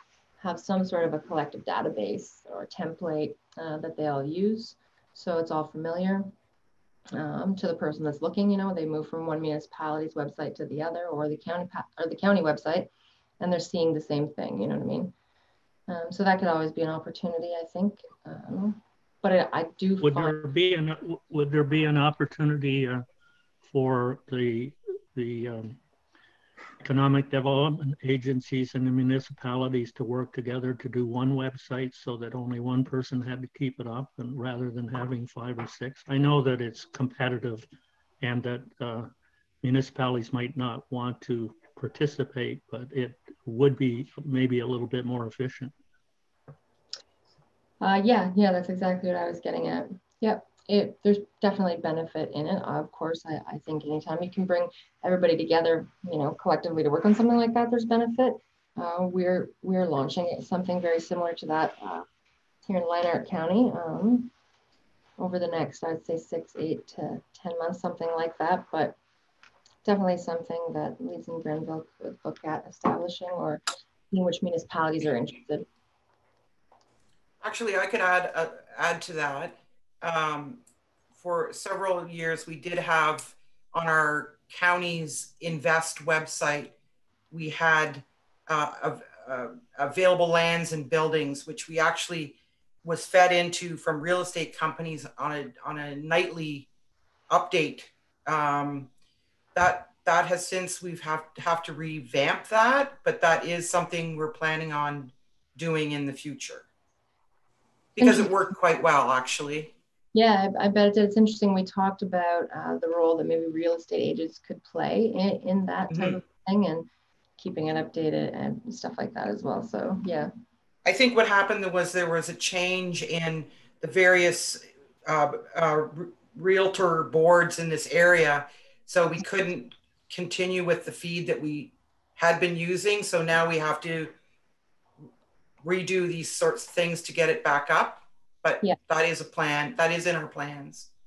have some sort of a collective database or template uh, that they all use. So it's all familiar um, to the person that's looking, you know, they move from one municipality's website to the other or the county or the county website and they're seeing the same thing, you know what I mean? Um, so that could always be an opportunity, I think. Um, but I, I, do. Would find- there be an Would there be an opportunity uh, for the the um, economic development agencies and the municipalities to work together to do one website so that only one person had to keep it up, and rather than having five or six? I know that it's competitive, and that uh, municipalities might not want to participate, but it would be maybe a little bit more efficient. Uh, yeah, yeah, that's exactly what I was getting at. Yep, it, there's definitely benefit in it. Of course, I, I think anytime you can bring everybody together, you know, collectively to work on something like that, there's benefit. Uh, we're we're launching something very similar to that uh, here in Lanark County um, over the next, I'd say six, eight to ten months, something like that. But definitely something that Leeds and Grenville could look at establishing or in which municipalities are interested. Actually, I could add uh, add to that. Um, for several years, we did have on our county's Invest website, we had uh, uh, available lands and buildings, which we actually was fed into from real estate companies on a on a nightly update. Um, that that has since we've have have to revamp that, but that is something we're planning on doing in the future because it worked quite well actually. Yeah, I, I bet. It's interesting. We talked about uh, the role that maybe real estate agents could play in, in that type mm-hmm. of thing and keeping it updated and stuff like that as well. So yeah. I think what happened was there was a change in the various uh, uh, realtor boards in this area so we couldn't continue with the feed that we had been using. So now we have to redo these sorts of things to get it back up. But yeah. that is a plan. That is in our plans.